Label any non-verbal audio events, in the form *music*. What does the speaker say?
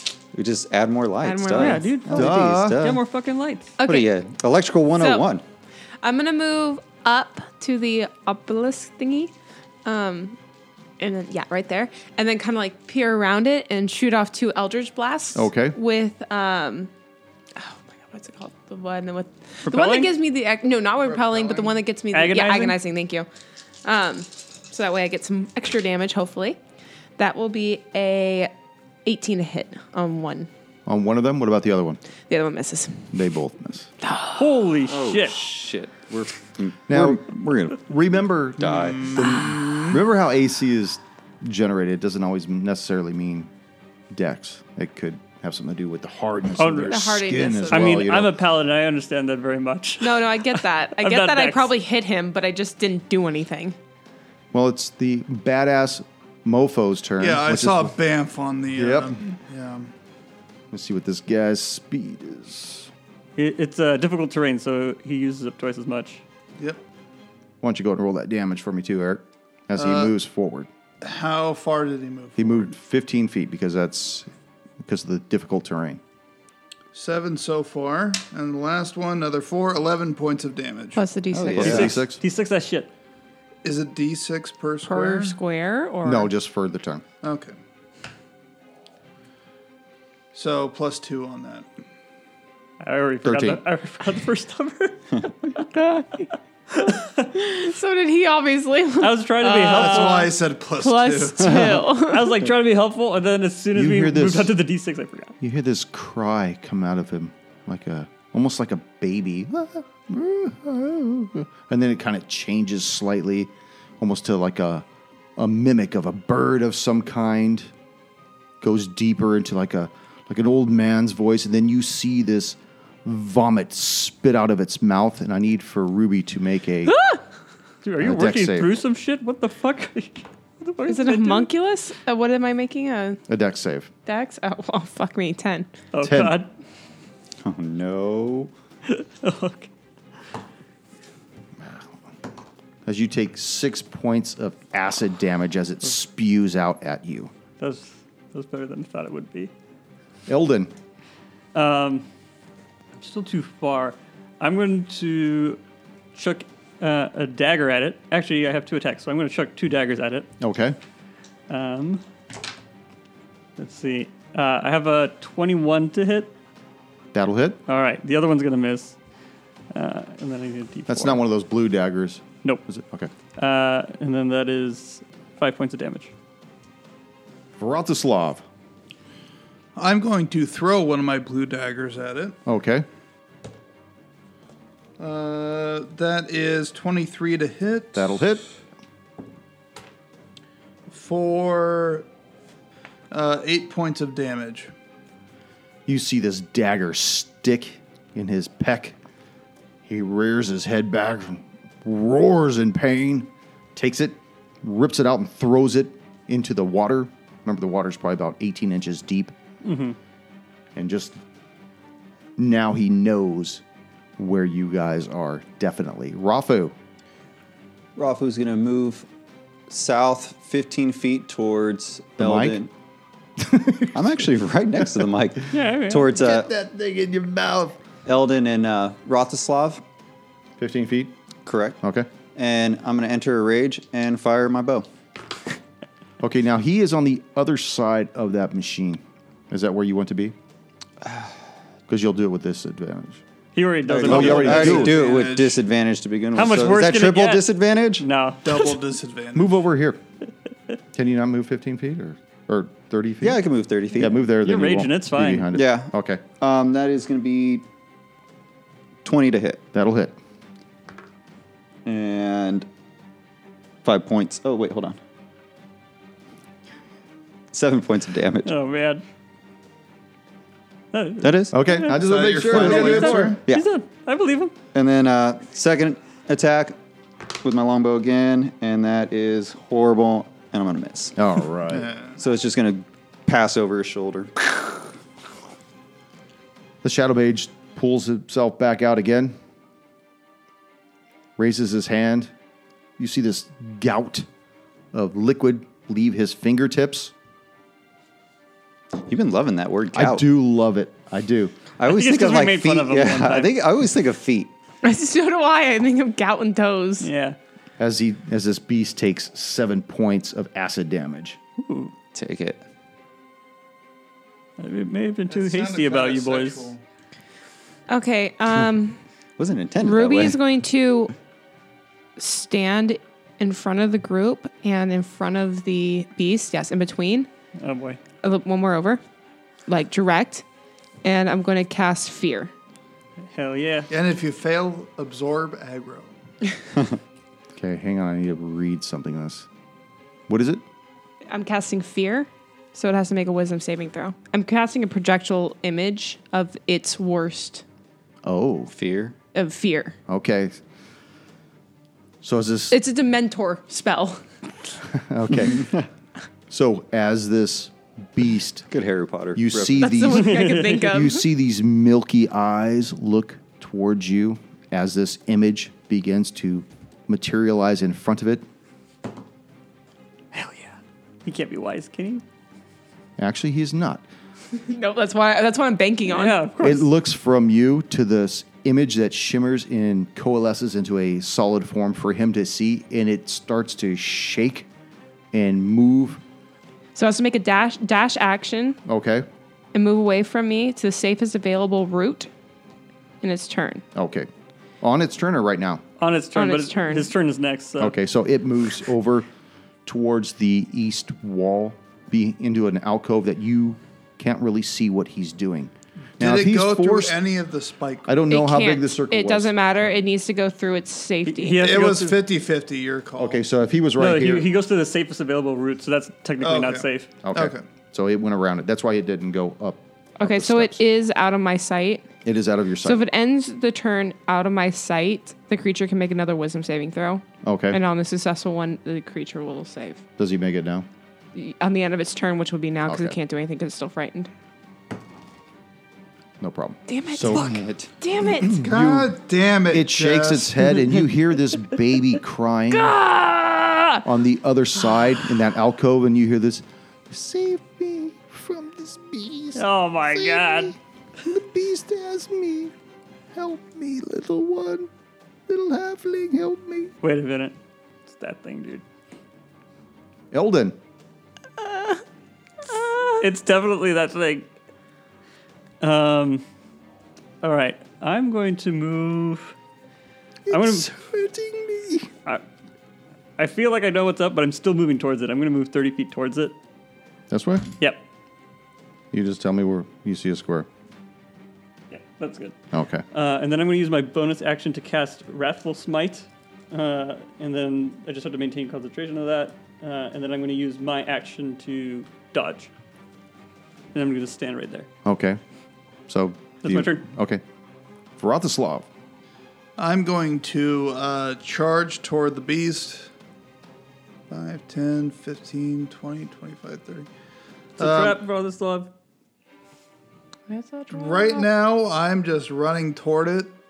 We just add more lights. more duh. lights. Yeah, dude. LEDs, Duh. E duh. Get more fucking lights. Oh, Okay. What are you? Electrical 101. I'm gonna move up to the obelisk thingy, um, and then yeah, right there, and then kind of like peer around it and shoot off two eldritch blasts. Okay. With um, oh my god, what's it called? The one with the one that Repelling? gives me the ac- no, not repelling, but the one that gets me the Agonizing? Yeah, agonizing. Thank you. Um, so that way I get some extra damage. Hopefully, that will be a 18 to hit on one. on one of them. What about the other one? The other one *laughs* misses. They both miss. Holy shit. Shit. We're Now- we're, we're gonna Remember, die. remember how AC is generated. It doesn't always necessarily mean dex. It could have something to do with the hardness Oh, of their the skin hardiness as of well. I mean, you I'm know? a paladin. I understand that very much. *laughs* No, no, I get that. I I'm get not that I Dex. probably hit him, but I just didn't do anything. well, it's the badass mofo's turn. Yeah, I which is- saw Banff on the. Yep. um, yeah. Let's see what this guy's speed is. It- it's uh, difficult terrain, so he uses up twice as much. Yep. Why don't you go ahead and roll that damage for me too, Eric, as he Uh, moves forward. How far did he move? He moved 15 feet because that's because of the difficult terrain. Seven so far. And the last one, another four, 11 points of damage. Plus the d6 Oh, yeah. D6? D6. D6 that shit. Is it D6 per square? per square or No, just for the turn. Okay. So plus two on that. I already forgot, 13. the, I already *laughs* forgot the first number. *laughs* *laughs* So did he obviously I was trying to be Uh, That's helpful. why I said Uh, plus, plus two. two. I was like trying to be helpful, and then as soon as You we hear moved this- on to the D6, I forgot. You hear this cry come out of him, like a almost like a baby, and then it kind of changes slightly, almost to like a a mimic of a bird of some kind. Goes deeper into like a like an old man's voice, and then you see this vomit spit out of its mouth. And I need for Ruby to make a Dude, are Uh, you dex working save. through some shit? What the fuck? *laughs* What the fuck Is it I a doing? homunculus? Uh, what am I making? A a dex save. dex? Oh, well, *laughs* fuck me. 10. Oh Ten. god. Oh no. Okay. As you take six points of acid damage as it spews out at you, That's that's better than I thought it would be. Elden. Um, I'm still too far. I'm going to chuck uh, a dagger at it. Actually, I have two attacks, so I'm going to chuck two daggers at it. Okay. Um, let's see. Uh, I have a 21 to hit. That'll hit. All right, the other one's going to miss. Uh, and then I need a D4. That's not one of those blue daggers, Nope. is it? Okay. Uh, and then that is five points of damage. Vratislav. I'm going to throw one of my blue daggers at it. Okay. Uh, that is 23 to hit. That'll hit. For uh, eight points *laughs* of damage. You see this dagger stick in his peck. He rears his head back, roars in pain, takes it, rips it out, and throws it into the water. Remember, the water's probably about 18 inches deep. And just now he knows where you guys are, definitely. Rafu. Rafu's gonna move south 15 feet towards The Elden. *laughs* I'm actually right next to the mic. Yeah, yeah. Towards uh, that thing in your mouth. Elden and uh, Rostislav, 15 feet. correct? Okay. And I'm gonna enter a rage and fire my bow. Okay, now he is on the other side of that machine. Is that where you want to be? *sighs* Because you'll do it with disadvantage. He already does it. Oh, you I already do. do it with Disadvantage. disadvantage to begin with. How much so worse is that can it triple get? disadvantage? No. Double disadvantage. Move over *laughs* here. Can you not move 15 feet or, or 30 feet? Yeah, I can move 30 feet. Yeah, move there. then you raging, won't it's be fine. behind it. Yeah. Okay, Um, that is gonna be 20 to hit that'll hit. and five points. Oh wait, hold on. Seven points of damage. Oh man. No, That is *laughs* Okay, I just Is that want to make your sure. final that he's you answer? answer. done. Yeah. He's done. I believe him. And then uh, second attack with my longbow again, and that is horrible, and I'm gonna *laughs* miss. All right. So it's just gonna pass over his shoulder. The Shadow Mage pulls himself back out again, raises his hand. You see this gout of liquid leave his fingertips. You've been loving that word. I gout. do love it. I do. I *laughs* always think think, it's 'cause of we like made feet. fun of him one yeah, *laughs* I time. think I always think of feet. so do I. I think of gout and toes. Yeah. as he as this beast takes seven points of acid damage. Take it. It may have been too hasty about you boys. Okay. Um, Wasn't intended. Ruby that way. is going to stand in front of the group and in front of the beast. Yes, in between. Oh boy. uh, the- When we're over, like direct. and I'm going to cast Fear. Hell yeah. And if you fail, absorb aggro. Okay, hang on. I need to read something on this. What is it? I'm casting Fear, so it has to make a Wisdom saving throw. I'm casting a projectile image of its worst Oh, Fear. of fear. okay. So is this It's a Dementor spell. *laughs* okay? so as this beast, Good Harry Potter. you reference. see That's the these one thing I could think You of. *laughs* see these milky eyes look towards you as this image begins to materialize in front of it. Hell yeah. He can't be wise, can Actually, he's not. no, that's why that's what I'm banking he? on. Yeah, of course. It looks from you to this image that shimmers and coalesces into a solid form for him to see, and it starts to shake and move. So it has to make a dash dash action Okay. and move away from me to the safest available route in its turn. Okay. On its turn or right now? on its turn, on but its turn. his turn is next. So. Okay, so it moves over towards the east wall, be into an alcove that you can't really see what he's doing. Now, if Did it he's go forced, through any of the spike? I don't know It how big can't- the circle It was. doesn't matter. It needs to go through its safety. He has to It go was through- 50 50, your call. Okay, so if he was right No, here, he, he goes to the safest available route, so that's technically Oh, not okay. safe. okay. Okay. so it went around it. That's why it didn't go up. okay, the so steps. it is out of my sight. It is out of your sight. So if it ends the turn out of my sight, the creature can make another wisdom saving throw. okay, And on the successful one, the creature will save. does he make it now? On the end of its turn, which would be now because it Okay. can't do anything because it's still frightened. No problem. Damn it. So It. Damn it. God damn it. it shakes Jess. its head, and you hear this baby crying ah! on the other side in that alcove, and you hear this, "Save me from this beast." *laughs* Oh my Save god. me. The beast has me. Help me, little one. Little halfling, help me. Wait a minute. It's that thing, dude. Elden. It's definitely that thing. Um. All right. I'm going to move. I'm gonna. hurting me. I feel like I know what's up, but I'm still moving towards it. I'm going to move 30 feet towards it. That's why Yep. you just tell me where you see a square. Yeah, that's good. Okay. Uh, and then I'm going to use my bonus action to cast Wrathful Smite. Uh, and then I just have to maintain concentration of that. Uh, and then I'm going to use my action to dodge. And I'm going to stand right there. Okay. So That's my turn. Okay. Vratislav. I'm going to uh, charge toward the beast. 5, 10, 15, 20, 25, 30. It's a trap for all this love. Right now, I'm just running toward it.